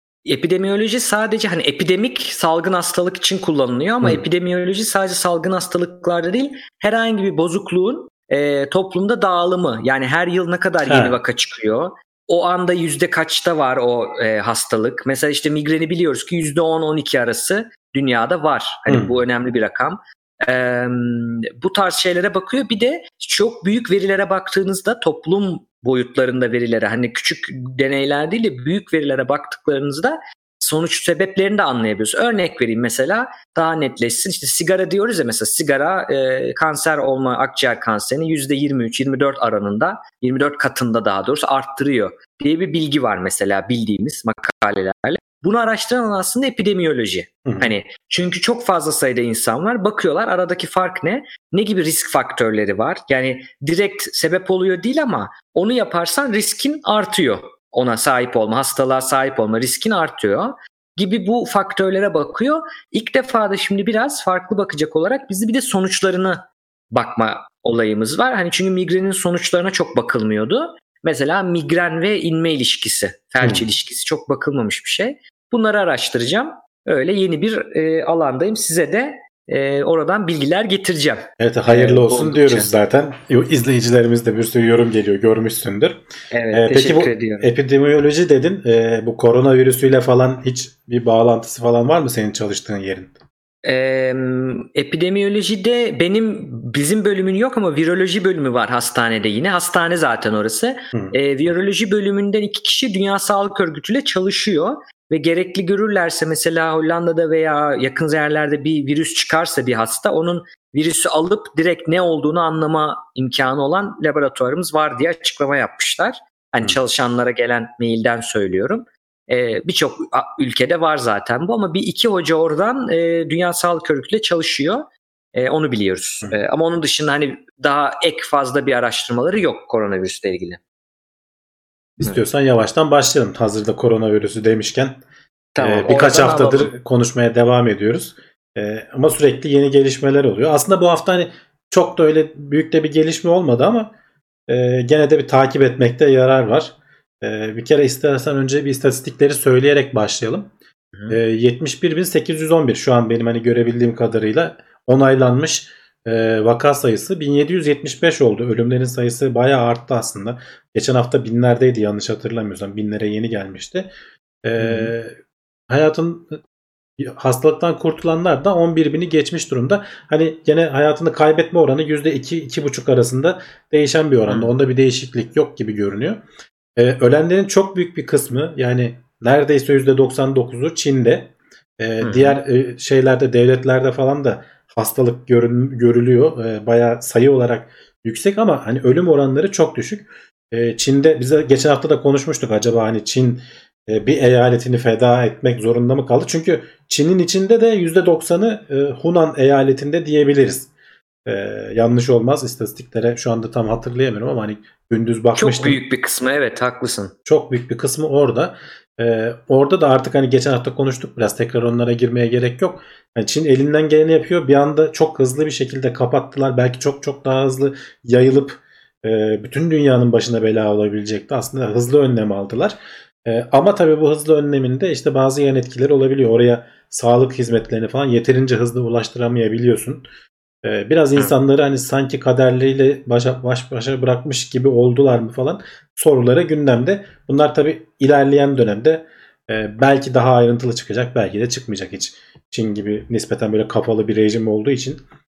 Epidemiyoloji sadece hani epidemik salgın hastalık için kullanılıyor ama Hı. epidemiyoloji sadece salgın hastalıklarda değil herhangi bir bozukluğun e, toplumda dağılımı yani her yıl ne kadar Ha. yeni vaka çıkıyor o anda yüzde kaçta var o e, hastalık mesela işte migreni biliyoruz ki yüzde 10-12 arası dünyada var hani Hı. bu önemli bir rakam E, bu tarz şeylere bakıyor bir de çok büyük verilere baktığınızda toplum boyutlarında verilere hani küçük deneyler değil de büyük verilere baktıklarınızda sonuç sebeplerini de anlayabiliyoruz. Örnek vereyim mesela daha netleşsin. İşte sigara diyoruz ya mesela sigara e, kanser olma akciğer kanserini %23-24 aranında 24 katında daha doğrusu arttırıyor diye bir bilgi var mesela bildiğimiz makalelerle. Bunu araştıran aslında epidemiyoloji. Hı hı. Hani çünkü çok fazla sayıda insan var. Bakıyorlar aradaki fark ne? Ne gibi risk faktörleri var? Yani direkt sebep oluyor değil ama onu yaparsan riskin artıyor. Ona sahip olma, hastalığa sahip olma riskin artıyor gibi bu faktörlere bakıyor. İlk defa da şimdi biraz farklı bakacak olarak bizi bir de sonuçlarını bakma olayımız var. Hani çünkü migrenin sonuçlarına çok bakılmıyordu. Mesela migren ve inme ilişkisi, felç Hmm. ilişkisi çok bakılmamış bir şey. Bunları araştıracağım. Öyle yeni bir e, alandayım. Size de e, oradan bilgiler getireceğim. Evet hayırlı Ee, olsun oldukça. diyoruz zaten. İzleyicilerimiz de bir sürü yorum geliyor görmüşsündür. Evet, Ee, peki teşekkür bu ediyorum. epidemiyoloji dedin. Ee, bu koronavirüsüyle falan hiç bir bağlantısı falan var mı senin çalıştığın yerin? Ee, epidemiyolojide benim bizim bölümün yok ama viroloji bölümü var hastanede yine. Hastane zaten orası. Ee, viroloji bölümünden iki kişi Dünya Sağlık Örgütü ile çalışıyor ve gerekli görürlerse mesela Hollanda'da veya yakın yerlerde bir virüs çıkarsa bir hasta onun virüsü alıp direkt ne olduğunu anlama imkanı olan laboratuvarımız var diye açıklama yapmışlar. Hani çalışanlara gelen mailden söylüyorum. Ee, Birçok ülkede var zaten bu ama bir iki hoca oradan e, Dünya Sağlık Örgütü ile çalışıyor. E, onu biliyoruz. Hı. E, ama onun dışında hani daha ek fazla bir araştırmaları yok koronavirüsle ilgili. İstiyorsan yavaştan başlayalım. Hazırda koronavirüsü demişken Tamam, Ee, birkaç haftadır alalım. konuşmaya devam ediyoruz. Ee, ama sürekli yeni gelişmeler oluyor. Aslında bu hafta hani çok da öyle büyük de bir gelişme olmadı ama e, gene de bir takip etmekte yarar var. E, bir kere istersen önce bir istatistikleri söyleyerek başlayalım. E, 71.811 şu an benim hani görebildiğim kadarıyla onaylanmış e, vaka sayısı 1775 oldu. Ölümlerin sayısı bayağı arttı aslında. Geçen hafta binlerdeydi yanlış hatırlamıyorsam. Binlere yeni gelmişti. E, Hı hayatın hastalıktan kurtulanlar da 11 bini geçmiş durumda. Hani gene hayatını kaybetme oranı %2-2,5 arasında değişen bir oranda. Onda bir değişiklik yok gibi görünüyor. Ee, ölenlerin çok büyük bir kısmı yani neredeyse %99'u Çin'de. Hı. diğer e, şeylerde devletlerde falan da hastalık görün, görülüyor. Ee, bayağı sayı olarak yüksek ama hani ölüm oranları çok düşük. e, Çin'de bize geçen hafta da konuşmuştuk acaba hani Çin e, bir eyaletini feda etmek zorunda mı kaldı? Çünkü Çin'in içinde de %90'ı e, Hunan eyaletinde diyebiliriz. E, yanlış olmaz istatistiklere şu anda tam hatırlayamıyorum ama hani gündüz bakmıştım. Çok büyük bir kısmı evet haklısın. Çok büyük bir kısmı orada. Ee, orada da artık hani geçen hafta konuştuk biraz tekrar onlara girmeye gerek yok. Yani Çin elinden geleni yapıyor. Bir anda çok hızlı bir şekilde kapattılar. Belki çok çok daha hızlı yayılıp e, bütün dünyanın başına bela olabilecekti. Aslında hızlı önlem aldılar. E, ama tabii bu hızlı önleminde işte bazı yan etkileri olabiliyor. Oraya sağlık hizmetlerini falan yeterince hızlı ulaştıramayabiliyorsun. E, biraz insanları hani sanki kaderleriyle başa, baş başa bırakmış gibi oldular mı falan soruları gündemde. Bunlar tabii ilerleyen dönemde e, belki daha ayrıntılı çıkacak belki de çıkmayacak hiç. Çin gibi nispeten böyle kapalı bir rejim olduğu için